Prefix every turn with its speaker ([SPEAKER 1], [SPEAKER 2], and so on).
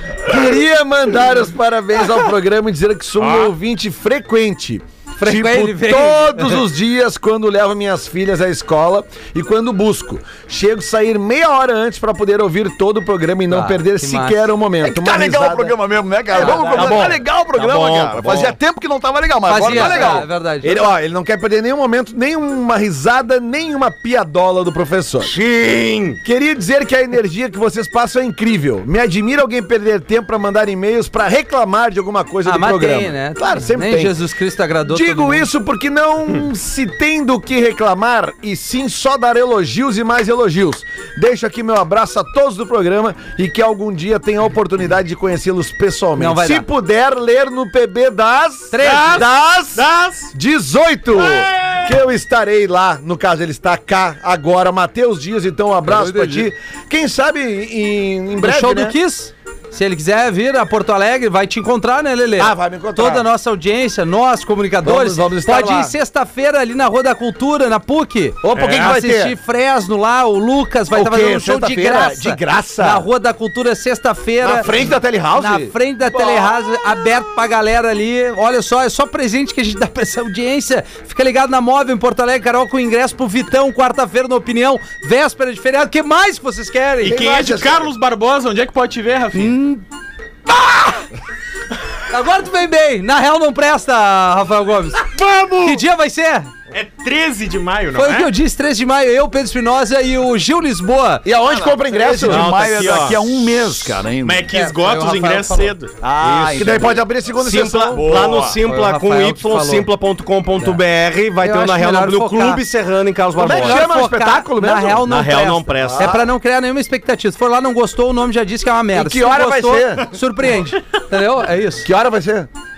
[SPEAKER 1] Queria mandar os parabéns ao programa e dizer que sou um ouvinte frequente.
[SPEAKER 2] Frequente, ele vem.
[SPEAKER 1] tipo, todos os dias quando levo minhas filhas à escola e quando busco. Chego a sair meia hora antes para poder ouvir todo o programa e não
[SPEAKER 2] Ah,
[SPEAKER 1] perder
[SPEAKER 2] que
[SPEAKER 1] sequer
[SPEAKER 2] massa.
[SPEAKER 1] o momento.
[SPEAKER 3] Tá
[SPEAKER 1] Uma
[SPEAKER 3] legal o
[SPEAKER 1] risada.
[SPEAKER 3] programa mesmo, né, cara? Vamos,
[SPEAKER 1] tá
[SPEAKER 3] tá,
[SPEAKER 1] bom.
[SPEAKER 3] tá legal o programa, cara. Fazia tempo que não tava legal, mas
[SPEAKER 2] Fazia,
[SPEAKER 3] agora tá
[SPEAKER 2] é
[SPEAKER 3] legal.
[SPEAKER 2] verdade.
[SPEAKER 4] né?
[SPEAKER 1] Ele, ó, ele não quer perder nenhum momento, nenhuma risada, nenhuma piadola do professor.
[SPEAKER 4] Sim.
[SPEAKER 1] Queria dizer que a energia que vocês passam é incrível. Me admira alguém perder tempo para mandar e-mails para reclamar de alguma coisa
[SPEAKER 2] ah,
[SPEAKER 1] do
[SPEAKER 2] mas
[SPEAKER 1] programa.
[SPEAKER 2] tem, né?
[SPEAKER 1] Claro, sempre
[SPEAKER 2] Nem
[SPEAKER 1] tem.
[SPEAKER 2] Jesus Cristo agradou todo
[SPEAKER 1] Digo
[SPEAKER 2] mundo.
[SPEAKER 1] isso porque não se tem do que reclamar e sim só dar elogios e mais elogios. Deixo aqui meu abraço a todos do programa e que algum dia tenha a oportunidade de conhecê-los pessoalmente.
[SPEAKER 2] Não vai
[SPEAKER 1] se
[SPEAKER 2] dar.
[SPEAKER 1] puder ler no PB das
[SPEAKER 2] Treze.
[SPEAKER 1] das,
[SPEAKER 5] Das.
[SPEAKER 1] 18 que eu estarei lá, no caso ele está cá agora, Matheus Dias, então um abraço pra ti. Quem sabe em, em
[SPEAKER 2] No
[SPEAKER 1] breve,
[SPEAKER 2] show
[SPEAKER 1] né?
[SPEAKER 2] do Kiss. Se ele quiser vir a Porto Alegre, vai te encontrar, né, Lele?
[SPEAKER 1] Ah, vai me encontrar.
[SPEAKER 2] Toda a nossa audiência, nós, comunicadores,
[SPEAKER 1] Vamos- vamos estar
[SPEAKER 2] pode
[SPEAKER 1] lá.
[SPEAKER 2] ir sexta-feira ali na Rua da Cultura, na PUC. É.
[SPEAKER 1] Opa, o que que vai ter?
[SPEAKER 2] Assistir Fresno lá, o Lucas vai
[SPEAKER 1] O
[SPEAKER 2] estar
[SPEAKER 1] quê?
[SPEAKER 2] fazendo um show de
[SPEAKER 1] Sexta-feira?
[SPEAKER 2] graça.
[SPEAKER 1] De graça?
[SPEAKER 2] Na Rua da Cultura, sexta-feira.
[SPEAKER 1] Na frente da Telehouse?
[SPEAKER 2] Na frente da Telehouse, aberto pra galera ali. Olha só, é só presente que a gente dá pra essa audiência. Fica ligado na móvel em Porto Alegre, Carol, com ingresso pro Vitão, quarta-feira, na opinião, véspera de feriado. O que mais que vocês querem?
[SPEAKER 5] E quem é de Carlos Barbosa, onde é que pode te ver, Rafinha?
[SPEAKER 2] Agora tu vem bem. Na real não presta, Rafael Gomes.
[SPEAKER 5] Vamos!
[SPEAKER 2] Que dia vai ser?
[SPEAKER 5] É 13 de maio, não
[SPEAKER 2] Foi
[SPEAKER 5] é?
[SPEAKER 2] o que eu disse, 3 de maio. Eu, Pedro Espinosa e o Gil Lisboa.
[SPEAKER 1] E aonde compra ingresso?
[SPEAKER 5] Não,
[SPEAKER 3] De
[SPEAKER 5] tá
[SPEAKER 3] maio é
[SPEAKER 5] aqui, ó.
[SPEAKER 3] daqui a um mês, cara, ainda.
[SPEAKER 5] Mas é que
[SPEAKER 2] É, foi o
[SPEAKER 5] esgota os
[SPEAKER 2] Rafael
[SPEAKER 5] ingressos
[SPEAKER 2] falou.
[SPEAKER 5] cedo.
[SPEAKER 3] Ah,
[SPEAKER 1] que daí pode abrir a segunda
[SPEAKER 4] Simpla,
[SPEAKER 1] sessão.
[SPEAKER 4] lá
[SPEAKER 5] Boa.
[SPEAKER 4] no
[SPEAKER 2] Foi o
[SPEAKER 4] Simpla
[SPEAKER 2] Rafael
[SPEAKER 4] com
[SPEAKER 2] que
[SPEAKER 4] Y,
[SPEAKER 2] falou. É.
[SPEAKER 4] simpla.com.br, vai
[SPEAKER 2] Eu
[SPEAKER 4] ter o
[SPEAKER 2] acho
[SPEAKER 4] na Real
[SPEAKER 2] melhor
[SPEAKER 4] no
[SPEAKER 2] focar.
[SPEAKER 4] Clube Serrano em Carlos
[SPEAKER 1] é que
[SPEAKER 4] Barbosa.
[SPEAKER 1] chama o
[SPEAKER 2] Focar.
[SPEAKER 1] espetáculo
[SPEAKER 2] Na
[SPEAKER 1] mesmo?
[SPEAKER 2] real não
[SPEAKER 4] Na
[SPEAKER 2] presta.
[SPEAKER 4] real não presta.
[SPEAKER 2] É pra não criar nenhuma expectativa. Se for lá, não gostou, o nome já disse que é uma merda.
[SPEAKER 1] E que
[SPEAKER 2] Se não
[SPEAKER 1] hora vai
[SPEAKER 2] gostou,
[SPEAKER 1] ser?
[SPEAKER 2] Surpreende. Entendeu? É isso.
[SPEAKER 1] Que hora vai ser?